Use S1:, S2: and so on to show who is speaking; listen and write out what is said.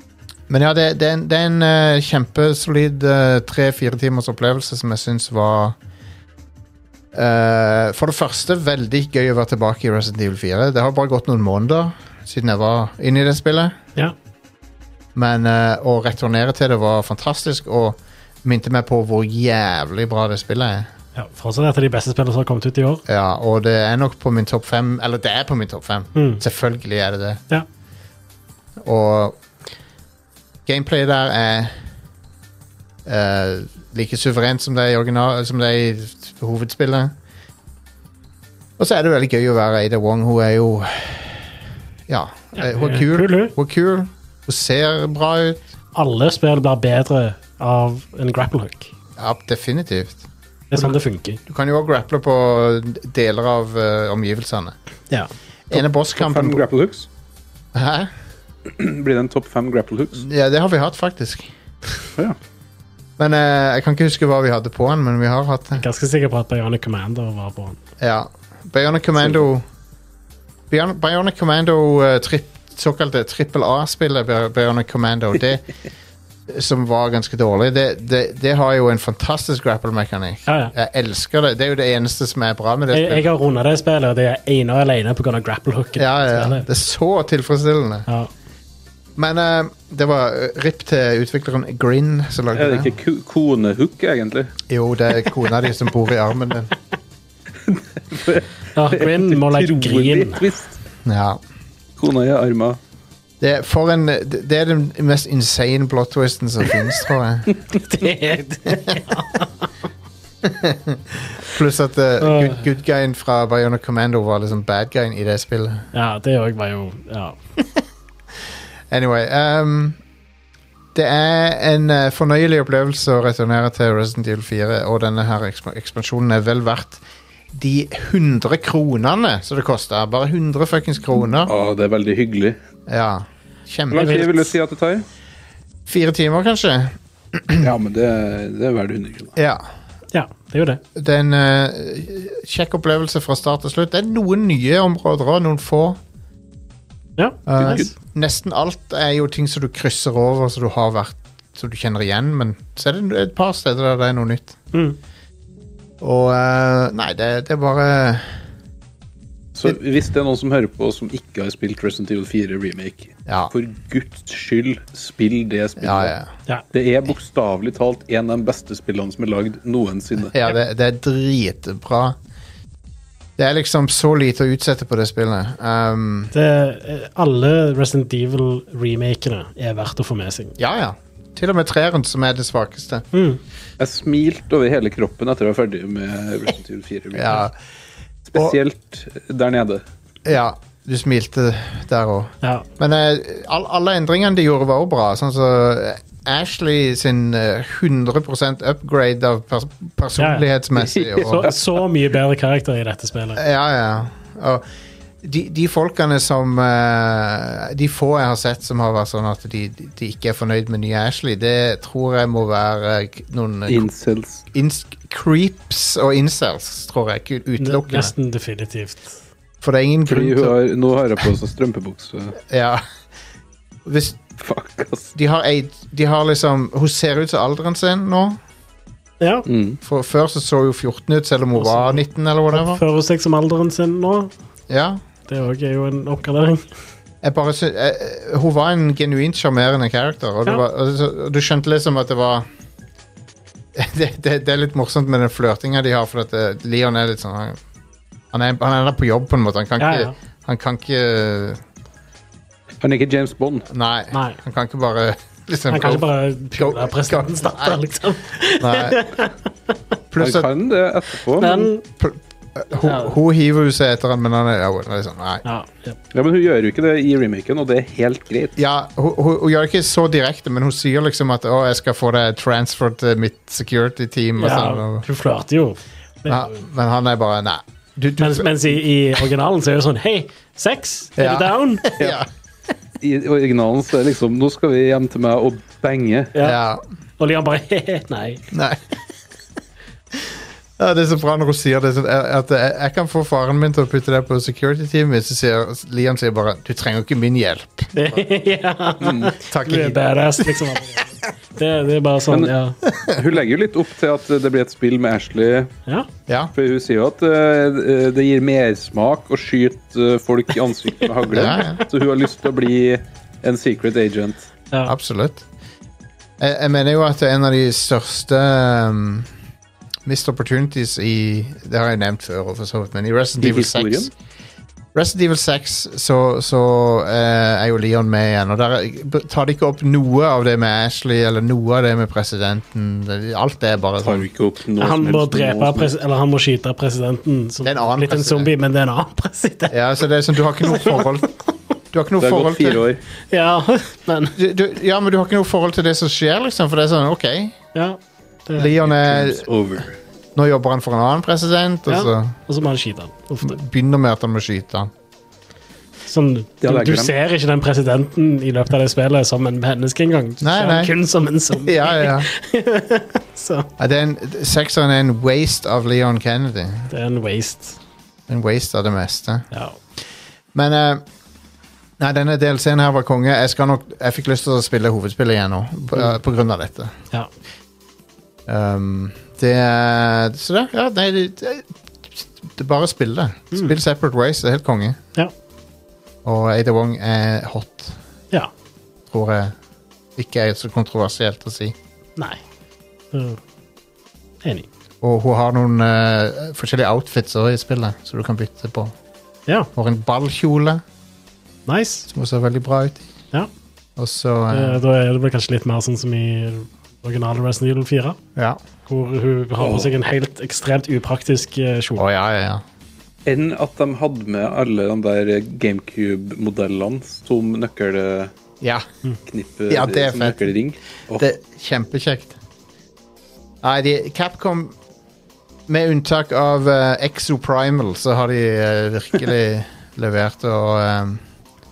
S1: Men ja, det, det er en, det er en eh, kjempesolid eh, tre-fire timers opplevelse som jeg syns var eh, For det første veldig gøy å være tilbake i Resident Evil 4. Det har bare gått noen måneder siden jeg var inne i det spillet.
S2: ja.
S1: Men eh, å returnere til det var fantastisk, og minte meg på hvor jævlig bra det spillet er.
S2: ja. Fortsatt et av de beste spillene som har kommet ut i år.
S1: Ja, og det er nok på min topp fem. Eller det er på min topp fem.
S2: Mm.
S1: Selvfølgelig er det det.
S2: Ja.
S1: Og gameplayet der er eh, like suverent som det er i, original, som det er i hovedspillet. Og så er det veldig gøy å være Ada Wong. Hun er jo Ja, eh, hun er
S2: eh,
S1: kul.
S2: kul, hun.
S1: Hun er kul. Hun ser bra ut.
S2: Alle spill blir bedre av en grapple hook.
S1: Ja, definitivt.
S2: Det er sånn det funker.
S1: Du kan jo òg grapple på deler av eh, omgivelsene.
S2: Ja.
S1: Ene
S3: Fem
S1: bosskampen
S3: grapplehooks.
S1: Hæ?
S3: Blir det en topp fem grapplehooks?
S1: Ja, det har vi hatt, faktisk.
S3: Ja.
S1: Men eh, jeg kan ikke huske hva vi hadde på den, men vi har hatt den.
S2: Ganske sikker på at Bionic Commander var på den.
S1: Ja. Bionic Commando Bion- Bionic Commando eh, tripp, Såkalte trippel A-spillet Bi- Bionic Commando Det som var ganske dårlig det, det, det har jo en fantastisk grapple-mekanikk
S2: Ja, ja.
S1: Jeg elsker det Det er jo det eneste som er bra med det
S2: Jeg, jeg
S1: spillet
S2: har runda det spillet, og det er ene og alene pga. grapple hooken.
S1: ja, ja, ja. Det er så tilfredsstillende
S2: ja.
S1: Men eh, det var eh, RIP til utvikleren Grin som lagde
S3: Er det
S1: det
S3: ikke ku- konehook, egentlig?
S1: Jo, det er kona di som bor i armen din
S2: Ja, Grin må legge
S3: Utrolig
S2: grin.
S3: twist.
S1: Ja
S3: Kona i arma.
S1: det er, for en, det det er den mest insane plot twisten som finnes, tror jeg.
S4: Det er det.
S1: Pluss at eh, good, good guyen fra Bionic Commando var liksom bad guyen i det spillet.
S2: Ja, det òg var jo ja.
S1: Anyway ehm, Det er en eh, fornøyelig opplevelse å returnere til Resident Evil 4, og denne her eksp- ekspansjonen er vel verdt de 100 kronene som det koster. Bare 100 fuckings kroner.
S3: Å, det er veldig hyggelig.
S1: Ja.
S3: Hvor
S1: Kjempe...
S3: lang tid vil du si at det tar?
S1: Fire timer, kanskje?
S3: Ja, men det, det er verdt 100 kroner.
S1: Ja.
S2: Ja, det er jo det.
S1: Det er en eh, kjekk opplevelse fra start til slutt. Det er noen nye områder òg, noen få.
S2: Ja,
S1: Eh,
S2: nice.
S1: Nesten alt er jo ting som du krysser over, som du har vært Som du kjenner igjen, men så er det et par steder der det er noe nytt.
S2: Mm.
S1: Og eh, Nei, det, det er bare
S3: Så hvis det er noen som hører på som ikke har spilt Resident Evil 4 Remake,
S1: Ja.
S3: for guds skyld, spill det spillet.
S1: Ja, ja.
S2: Ja.
S3: Det er bokstavelig talt en av de beste spillene som er lagd noensinne.
S1: ja det, det er dritbra. Det er liksom så lite å utsette på det spillet. Um,
S2: Det, eh, alle Resident Evil-remakene er verdt å få med seg.
S1: ja, ja. Til og med treeren, som er det svakeste.
S3: Jeg smilte over hele kroppen etter å være ferdig med Resident Evil 4. Remake.
S1: Ja,
S3: Spesielt der nede.
S1: ja du smilte der òg.
S2: Ja.
S1: Men eh, all, alle endringene de gjorde var også bra. Sånn så eh, Ashley sin eh, 100 upgrade av pers personlighetsmessig.
S2: Så,
S1: Og,
S2: så mye bedre karakter i dette spillet.
S1: ja, ja. Og de, de folkene som eh, De få jeg har sett som har vært sånn at de, de ikke er fornøyd med nye Ashley, det tror jeg må være eh, noen eh,
S3: Incels.
S1: ins- creeps og incels, tror jeg. ikke Utelukkende.
S2: Nesten definitivt.
S1: For det er ingen grunn
S3: Fordi hun
S1: til å
S3: har, nå har jeg på seg strømpebukse.
S1: ja. Hvis
S3: Fuck, ass.
S1: de har, ei, de har liksom Hun ser ut som alderen sin nå.
S2: Ja.
S3: Mm.
S1: For Før så så hun 14 ut, selv om hun
S2: Også-
S1: var 19 eller whatever.
S2: Oppfører seg som alderen sin nå.
S1: Ja.
S2: Det òg er jo en oppgradering.
S1: Jeg bare sy jeg, jeg- hun var en genuint sjarmerende karakter, og, det
S2: Ja.
S1: var, og, så- og du skjønte liksom at det var det, det, det er litt morsomt med den flørtinga de har, for at eh, Leon er litt sånn Han, han, er, han er der på jobb, på en måte. Han kan
S2: Ja,
S1: ikke,
S2: ja.
S1: Han kan ikke
S3: Han er ikke James Bond.
S1: nei,
S2: Nei.
S1: Han kan ikke bare liksom,
S2: Han kan ikke bare
S1: go-
S2: pule presidentens
S1: go-
S2: datter, liksom.
S1: Nei.
S3: Han
S1: Pluss at
S3: kan det etterpå, men,
S4: Men
S1: hun, hun hiver jo seg etter han, men han er ja, liksom, Nei.
S2: Ja, ja.
S3: ja, men hun gjør jo ikke det i remaken, og det er helt greit.
S1: Ja, hun, hun, hun gjør det ikke så direkte, men hun sier liksom at å, jeg skal få deg transfer til mitt security team. Og
S2: ja
S1: sånn, og,
S2: hun flørter jo. Det-
S1: ja, men han er bare nei. Du, du,
S2: Mens, mens i, i originalen så er det sånn Hei, sex? Er
S1: Ja.
S2: du down?
S1: ja,
S3: I originalen så er det liksom Nå skal vi hjem til meg og bange.
S1: ja.
S2: Ja. Og Lian bare «Hehe, Nei.
S1: Nei. Ja, det er så bra når hun sier det. sånn, eh, At jeg, jeg kan få faren min til å putte deg på security teamet. Så sier Liam sier bare 'Du trenger ikke min hjelp'.
S2: ja.
S1: Takk,
S2: Du er
S1: Liam.
S2: badass, liksom. Det, det er bare sånn,
S3: Men-
S2: ja.
S3: Hun legger jo litt opp til at det blir et spill med Ashley.
S2: ja.
S1: Ja.
S3: For hun sier jo at eh, det gir mersmak å skyte eh, folk i ansiktet med hagle.
S1: Ja, ja.
S3: Så hun har lyst til å bli en secret agent.
S2: ja.
S1: Absolutt. Jeg, jeg mener jo at en av de største um, missed opportunities i Det har jeg nevnt før, og for så vidt, men i Resident
S3: I
S1: Evil 6
S3: historien?
S1: Resident Evil 6 så, så eh, er jo Leon med igjen, og der tar de ikke opp noe av det med Ashley eller noe av det med presidenten. Alt det er bare
S3: Tar
S1: sånn.
S3: jo ikke opp noe
S2: Han
S3: som
S2: må
S3: helst,
S2: drepe
S3: noe som helst.
S2: pres Eller han må skyte presidenten. Som
S1: Det er en annen
S2: blitt en
S1: president.
S2: zombie, men det er en annen president.
S1: Ja, så det er sånn, du har ikke noe forhold Du har ikke noe
S3: Det har gått
S1: forhold til
S3: fire år.
S2: Ja, men
S1: du, du, Ja, men du har ikke noe forhold til det som skjer, liksom, for det er sånn, OK.
S2: Ja. Det,
S1: Leon er
S3: It's over.
S1: Nå jobber han for en annen president, og
S2: ja.
S1: så
S2: Og så må han skyte han. Ofte.
S1: begynner med at han må skyte han.
S2: Sånn, du,
S3: Ja, det er
S2: du
S3: ikke dem.
S2: ser ikke den presidenten i løpet av det spillet som en menneske engang. Du
S1: Nei,
S2: ser
S1: nei.
S2: han kun som en zombie.
S1: Ja, ja.
S2: Så
S1: ja det er en, sekseren er en waste av Leon Kennedy.
S2: det er en waste.
S1: En waste av det meste.
S2: Ja.
S1: Men eh, Nei, denne DLC-en her var konge. Jeg, skal nok, jeg fikk lyst til å spille hovedspillet igjen nå, på, eh, på grunn av dette.
S2: ja.
S1: Um, det er- Så det, ja, nei, det, det, det bare spill det. Spill Separate Ways, det er helt konge.
S2: Ja.
S1: Og Ada Wong er hot,
S2: ja.
S1: tror jeg. Ikke er så kontroversielt å si.
S2: Nei. Så, Enig.
S1: Og hun har noen eh, forskjellige outfits også i spillet, så du kan bytte på.
S2: Ja,
S1: Hun har en ballkjole
S2: nice.
S1: som hun ser veldig bra ut i.
S2: Ja.
S1: Og så eh,
S2: Eh, Da er det vel kanskje litt mer sånn som i originale Resident Evil 4.
S1: Ja.
S2: Hvor hun har på seg en helt ekstremt upraktisk eh,
S1: Å,
S2: kjole.
S1: ja, ja, ja.
S3: Enn at de hadde med alle de der GameCube-modellene som nøkkelknippe
S1: Ja,
S2: Mm.
S1: Ja, det er fett.
S3: som nøkkelring. Åh,
S1: det er kjempekjekt. Nei, de, Capcom Med unntak av eh, Exoprimal, så har de eh, virkelig levert og eh,